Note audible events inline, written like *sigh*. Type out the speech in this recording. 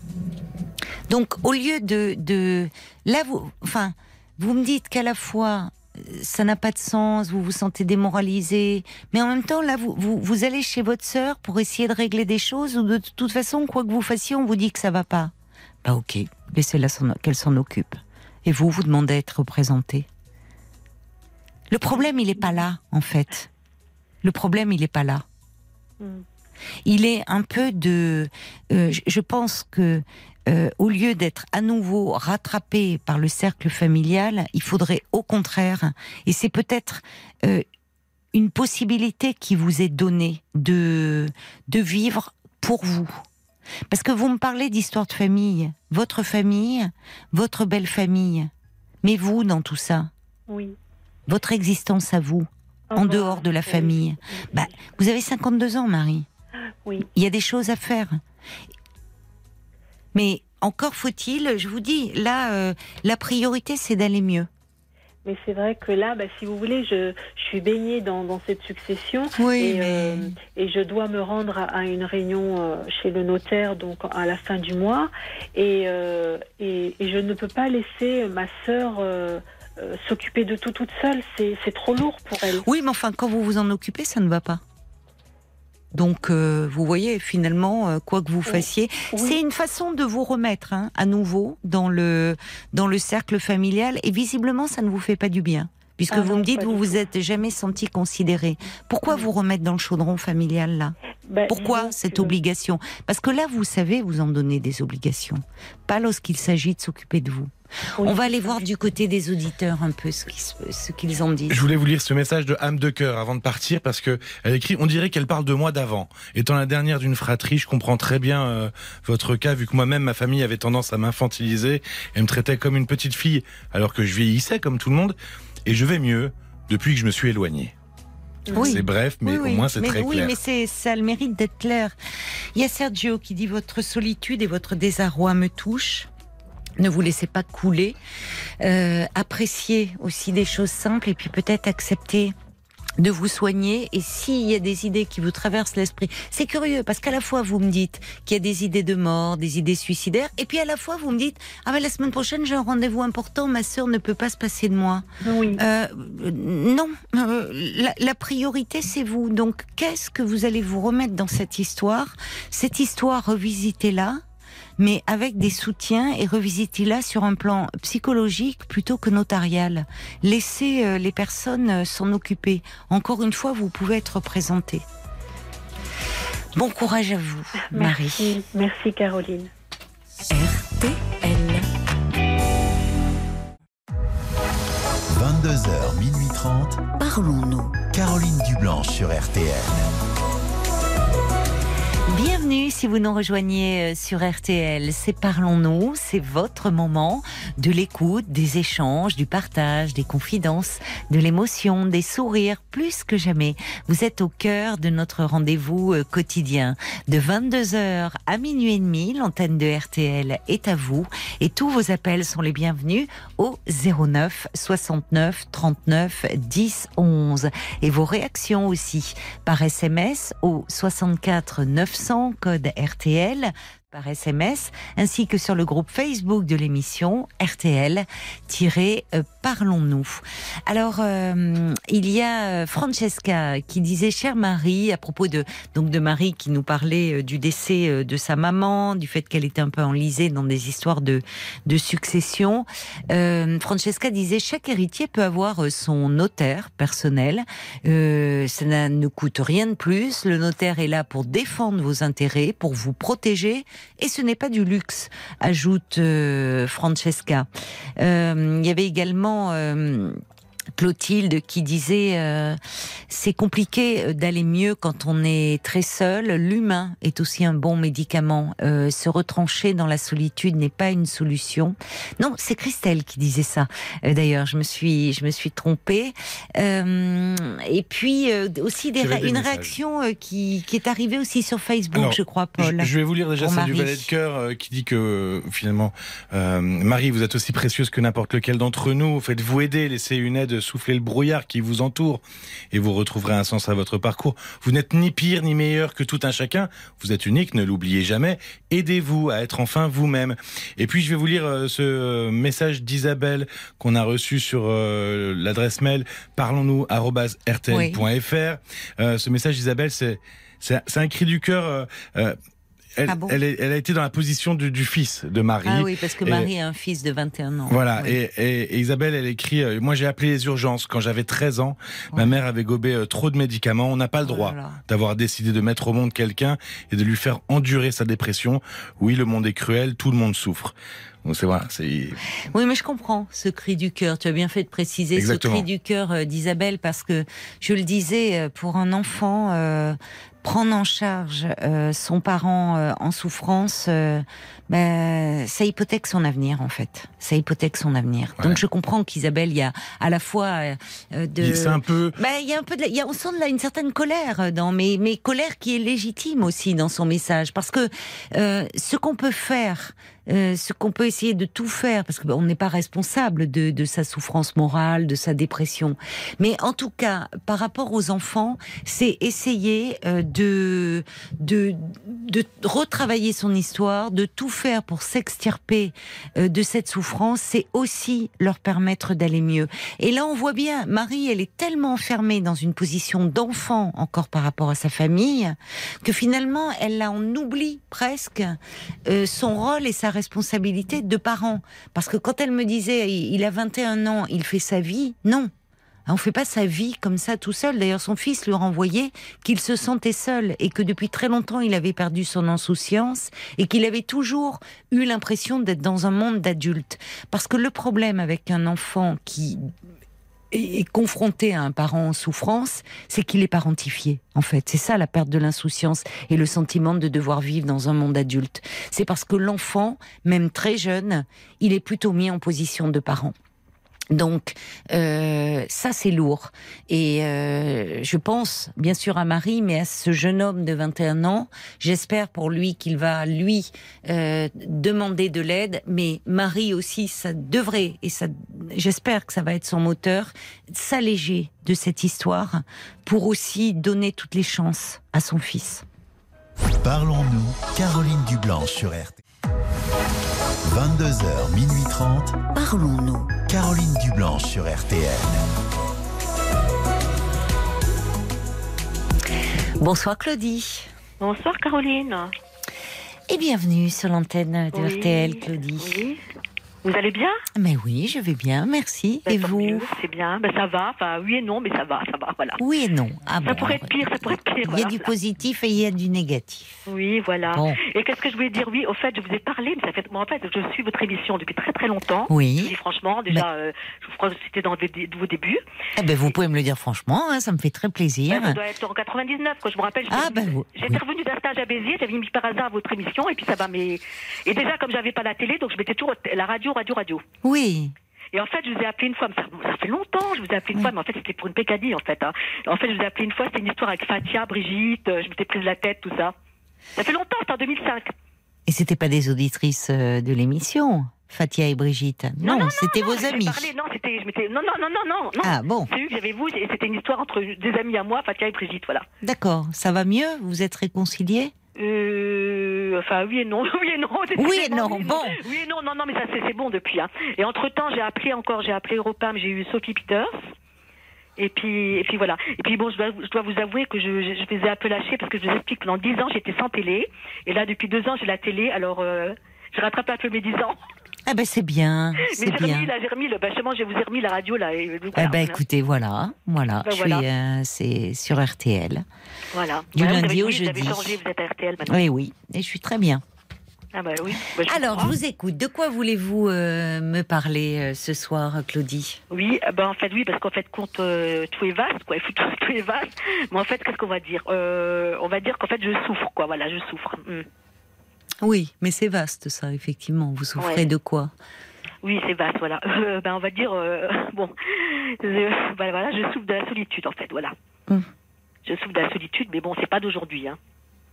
Donc, au lieu de, de là, vous, enfin, vous me dites qu'à la fois ça n'a pas de sens, vous vous sentez démoralisé, mais en même temps, là, vous, vous, vous allez chez votre sœur pour essayer de régler des choses, ou de toute façon, quoi que vous fassiez, on vous dit que ça va pas. Bah ok, laissez-la qu'elle s'en occupe. Et vous, vous demandez à être représenté. Le problème, il est pas là, en fait. Le problème, il est pas là Mhm. il est un peu de. euh, je pense que euh, au lieu d'être à nouveau rattrapé par le cercle familial, il faudrait au contraire, et c'est peut-être euh, une possibilité qui vous est donnée de de vivre pour vous. Parce que vous me parlez d'histoire de famille, votre famille, votre belle famille, mais vous dans tout ça, Oui. votre existence à vous, en Oh, dehors de la oui. famille. Bah, vous avez 52 ans, Marie. Oui. Il y a des choses à faire. Mais encore faut-il, je vous dis, là, euh, la priorité, c'est d'aller mieux. Mais c'est vrai que là, bah, si vous voulez, je, je suis baignée dans, dans cette succession. Oui, et, mais- euh, et je dois me rendre à, à une réunion euh, chez le notaire donc à la fin du mois et, euh, et, et je ne peux pas laisser ma sœur s'occuper de tout toute seule c'est trop lourd pour elle Oui, mais enfin, quand vous vous en occupez, ça ne va pas. Donc, euh, vous voyez, finalement, euh, quoi que vous fassiez, Oui. c'est une façon de vous remettre hein, à nouveau dans le dans le cercle familial. Et visiblement, ça ne vous fait pas du bien, puisque Ah vous non, me dites vous vous êtes jamais senti considéré. Pourquoi vous remettre dans le chaudron familial là? Ben, Pourquoi cette obligation? Parce que là, vous savez, vous en donnez des obligations. Pas lorsqu'il s'agit de s'occuper de vous. Oui. On va aller voir du côté des auditeurs un peu ce qu'ils en disent. Je voulais vous lire ce message de âme de cœur avant de partir parce que elle écrit on dirait qu'elle parle de moi d'avant. Étant la dernière d'une fratrie, je comprends très bien euh, votre cas vu que moi-même ma famille avait tendance à m'infantiliser et me traitait comme une petite fille alors que je vieillissais comme tout le monde et je vais mieux depuis que je me suis éloigné. Oui. C'est bref mais Oui, au oui. moins c'est Mais très oui, clair. mais c'est ça a le mérite d'être clair. Il y a Sergio qui dit votre solitude et votre désarroi me touchent. Ne vous laissez pas couler. Euh, appréciez aussi des choses simples et puis peut-être accepter de vous soigner et s'il y a des idées qui vous traversent l'esprit, c'est curieux parce qu'à la fois vous me dites qu'il y a des idées de mort, des idées suicidaires et puis à la fois vous me dites ah mais la semaine prochaine j'ai un rendez-vous important, ma sœur ne peut pas se passer de moi. Oui. Euh, non, euh, la, la priorité c'est vous. Donc qu'est-ce que vous allez vous remettre dans cette histoire? Cette histoire, revisitez-la, mais avec des soutiens et revisitez-la sur un plan psychologique plutôt que notarial? Laissez euh, les personnes euh, s'en occuper. Encore une fois, vous pouvez être représenté. Bon courage à vous, Marie. Merci, merci Caroline. RTL. 22h, minuit 30. Parlons-nous. Caroline Dublanche sur RTL. Bienvenue si vous nous rejoignez euh, sur RTL. C'est Parlons-nous, c'est votre moment de l'écoute, des échanges, du partage, des confidences, de l'émotion, des sourires, plus que jamais. Vous êtes au cœur de notre rendez-vous euh, quotidien. De 22h à minuit et demi, l'antenne de RTL est à vous et tous vos appels sont les bienvenus au 09 69 39 10 11 et vos réactions aussi par SMS au 64 900 code RTL par SMS, ainsi que sur le groupe Facebook de l'émission RTL-Parlons-nous. Alors, euh, il y a euh, Francesca qui disait, chère Marie, à propos de donc de Marie qui nous parlait euh, du décès euh, de sa maman, du fait qu'elle était un peu enlisée dans des histoires de, de succession. Euh, Francesca disait, chaque héritier peut avoir euh, son notaire personnel. Euh, ça ne coûte rien de plus. Le notaire est là pour défendre vos intérêts, pour vous protéger et ce n'est pas du luxe, ajoute euh, Francesca. Euh, il y avait également euh, Clotilde qui disait euh, c'est compliqué d'aller mieux quand on est très seul. L'humain est aussi un bon médicament. Euh, se retrancher dans la solitude n'est pas une solution. Non, c'est Christelle qui disait ça. Euh, D'ailleurs, je me suis je me suis trompée. Euh, et puis euh, aussi des des une messages. réaction euh, qui qui est arrivée aussi sur Facebook, Alors, je crois, Paul. Je, je vais vous lire déjà celle du valet de cœur euh, qui dit que euh, finalement, euh, Marie, vous êtes aussi précieuse que n'importe lequel d'entre nous. Faites-vous aider, laissez une aide souffler le brouillard qui vous entoure et vous retrouverez un sens à votre parcours. Vous n'êtes ni pire ni meilleur que tout un chacun. Vous êtes unique, ne l'oubliez jamais. Aidez-vous à être enfin vous-même. Et puis je vais vous lire euh, ce euh, message d'Isabelle qu'on a reçu sur euh, l'adresse mail parlons-nous@rtl.fr. Euh, ce message d'Isabelle, c'est c'est c'est un cri du cœur. euh, euh, elle, Ah bon elle, elle a été dans la position du, du fils de Marie. Ah oui, parce que Et- Marie a un fils de 21 ans. Voilà, Oui. et, et- et Isabelle, elle écrit, euh, moi j'ai appelé les urgences quand j'avais 13 ans, ma mère avait gobé euh, trop de médicaments, on n'a pas le Oh droit d'avoir décidé de mettre au monde quelqu'un et de lui faire endurer sa dépression. Oui, le monde est cruel, tout le monde souffre. Donc c'est voilà, c'est Oui, mais je comprends ce cri du cœur. Tu as bien fait de préciser Exactement. ce cri du cœur euh, d'Isabelle parce que je le disais, euh, pour un enfant, euh, prendre en charge euh, son parent euh, en souffrance, euh, ben, ça hypothèque son avenir en fait. Ça hypothèque son avenir. Ouais. Donc je comprends qu'Isabelle, il y a à la fois euh, euh, de c'est un peu Ben, il y a un peu de, il y a, on sent de la, une certaine colère dans, mais, mais colère qui est légitime aussi dans son message, parce que euh, ce qu'on peut faire, euh, ce qu'on peut essayer de tout faire, parce qu'on n'est pas responsable de, de sa souffrance morale, de sa dépression, mais en tout cas, par rapport aux enfants, c'est essayer euh, de, de de retravailler son histoire, de tout faire pour s'extirper euh, de cette souffrance, c'est aussi leur permettre d'aller mieux. Et là, on voit bien, Marie, elle est tellement enfermée dans une position d'enfant encore par rapport à sa famille, que finalement, elle en oublie presque euh, son rôle et sa responsabilité de parent. Parce que quand elle me disait, il a 21 ans, il fait sa vie, non. On fait pas sa vie comme ça tout seul. D'ailleurs, son fils lui renvoyait qu'il se sentait seul et que depuis très longtemps, il avait perdu son insouciance et qu'il avait toujours eu l'impression d'être dans un monde d'adultes. Parce que le problème avec un enfant qui est confronté à un parent en souffrance, c'est qu'il est parentifié. En fait, c'est ça la perte de l'insouciance et le sentiment de devoir vivre dans un monde adulte. C'est parce que l'enfant, même très jeune, il est plutôt mis en position de parent. Donc euh, ça c'est lourd et euh, je pense bien sûr à Marie mais à ce jeune homme de 21 ans j'espère pour lui qu'il va lui euh, demander de l'aide mais Marie aussi ça devrait et ça j'espère que ça va être son moteur s'alléger de cette histoire pour aussi donner toutes les chances à son fils. Parlons-nous, Caroline Dublanche sur RT. 22h, minuit 30. Parlons-nous. Caroline Dublanche sur RTN. Bonsoir Claudie. Bonsoir Caroline. Et bienvenue sur l'antenne de Oui, RTL Claudie. Oui. Vous allez bien? Mais oui, je vais bien, merci. Ben, et vous C'est bien. Ben, ça va. Enfin, oui et non, mais ça va, ça va. Voilà. Oui et non. Ah ça bon, pourrait être pire, ça pourrait être pire. Il y a voilà. du positif et il y a du négatif. Oui, voilà. Bon. Et qu'est-ce que je voulais dire? Oui, au fait, je vous ai parlé, mais ça fait, moi, en fait, je suis votre émission depuis très très longtemps. Je vous Oui. dis franchement, déjà, euh, je crois que c'était dans vos dé- vos débuts. Eh ben, vous pouvez me le dire franchement, hein, ça me fait très plaisir. Ça doit être en 99, quoi. Je me rappelle. Ah, ben, vous- J'étais oui. revenue d'un stage à Béziers, j'avais mis par hasard votre émission, et puis ça va. Mais et déjà, comme j'avais pas la télé, donc je mettais toujours la radio, radio, radio. Oui. Et en fait, je vous ai appelé une fois, mais ça, ça fait longtemps, je vous ai appelé une fois, mais en fait, c'était pour une pécadille, en fait. hein. En fait, je vous ai appelé une fois, c'était une histoire avec Fatia, Brigitte, euh, je m'étais prise la tête, tout ça. Ça fait longtemps, c'était en 2005. Et c'était pas des auditrices euh, de l'émission, Fatia et Brigitte? Non, c'était Non, vos amis. parlé, non, c'était, je m'étais, non, non, non, non, non. Ah bon, C'est eu que j'avais vous, et c'était une histoire entre des amis à moi, Fatia et Brigitte, voilà. d'accord. Ça va mieux? Vous êtes réconciliés? Euh, enfin, *laughs* oui et non, oui et non. Oui et non, oui bon. Oui et non, non, non, mais ça, c'est, bon depuis. Hein. Et entre-temps, j'ai appelé encore, j'ai appelé Europam, j'ai eu Sophie Peters. Et puis, et puis voilà. Et puis bon, je dois, je dois vous avouer que je, je, je les ai un peu lâchés parce que je vous explique, pendant 10 ans, j'étais sans télé. Et là, depuis deux ans, j'ai la télé. Alors, euh, je rattrape un peu mes 10 ans. Ah ben c'est bien, Mais j'ai remis, là, j'ai remis, le, bah, justement, je vous ai remis la radio, là. Et, Eh voilà, ben voilà. écoutez, voilà, voilà. Ben, je voilà. suis, euh, c'est sur RTL. Voilà. du lundi au oui, Vous avez jeudi. changé, vous êtes à RTL maintenant. Oui, oui. Et je suis très bien. Ah bah oui. Je Alors, je vous écoute. De quoi voulez-vous euh, me parler euh, ce soir, Claudie? Oui, ben en fait oui, parce qu'en fait compte euh, tout est vaste, quoi. Il faut *laughs* tout, tout est vaste. Mais en fait, qu'est-ce qu'on va dire? On va dire qu'en fait je souffre, quoi. Voilà, je souffre. Hmm. Oui, mais c'est vaste, ça, effectivement. Vous souffrez Ouais. de quoi? Oui, c'est vaste, voilà. *laughs* Euh, ben on va dire euh, *laughs* bon, je, ben, voilà, je souffre de la solitude, en fait, voilà. Hmm. Je souffre de la solitude, mais bon, c'est pas d'aujourd'hui, hein.